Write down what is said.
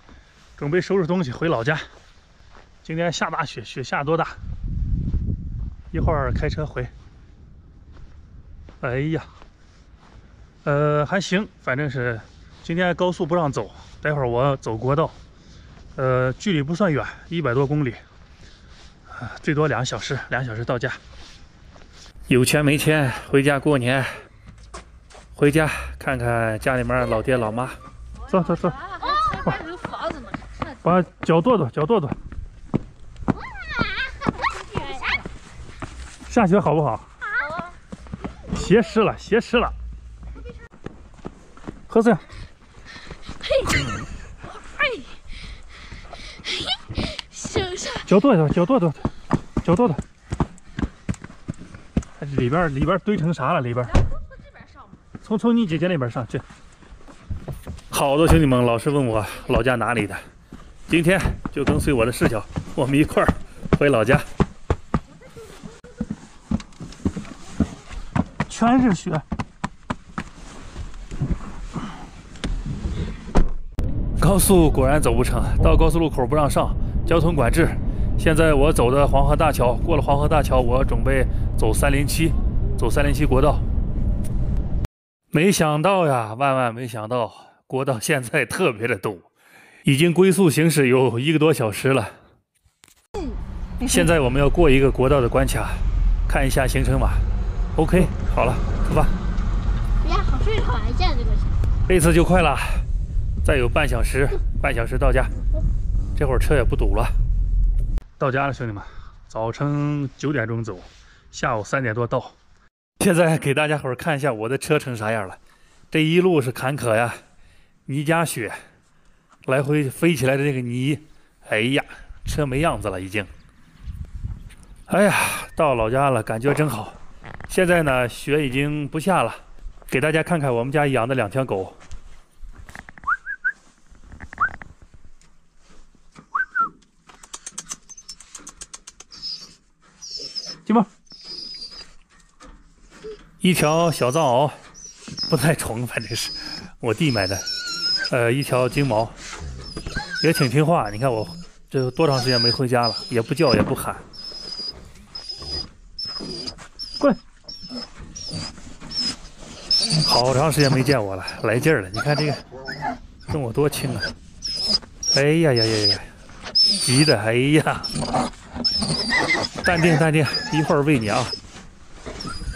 准备收拾东西回老家。今天下大雪，雪下多大？一会儿开车回。哎呀，呃，还行，反正是今天高速不让走，待会儿我走国道。呃，距离不算远，一百多公里，最多两小时，两小时到家。有钱没钱，回家过年。回家看看家里面老爹老妈。走走走，把脚跺跺，脚跺跺。下雪好不好？好。鞋湿了，鞋湿了。喝水。嘿，哎，脚跺跺，脚跺跺，脚跺跺。里边里边堆成啥了？里边。从从你姐姐那边上去。好多兄弟们老是问我老家哪里的，今天就跟随我的视角，我们一块儿回老家。全是雪。高速果然走不成，到高速路口不让上，交通管制。现在我走的黄河大桥，过了黄河大桥，我准备走三零七，走三零七国道。没想到呀，万万没想到，国道现在特别的堵，已经龟速行驶有一个多小时了。现在我们要过一个国道的关卡，看一下行程码。OK，好了，出发。呀，好顺好来见这个这次就快了，再有半小时，半小时到家。这会儿车也不堵了。到家了，兄弟们，早晨九点钟走，下午三点多到。现在给大家伙看一下我的车成啥样了。这一路是坎坷呀，泥加雪，来回飞起来的那个泥，哎呀，车没样子了已经。哎呀，到老家了，感觉真好。现在呢，雪已经不下了，给大家看看我们家养的两条狗。进吧。一条小藏獒，不太宠，反正是我弟买的。呃，一条金毛，也挺听话。你看我这多长时间没回家了，也不叫也不喊。过来。好长时间没见我了，来劲儿了。你看这个，跟我多亲啊！哎呀呀呀呀，急的，哎呀！淡定淡定，一会儿喂你啊。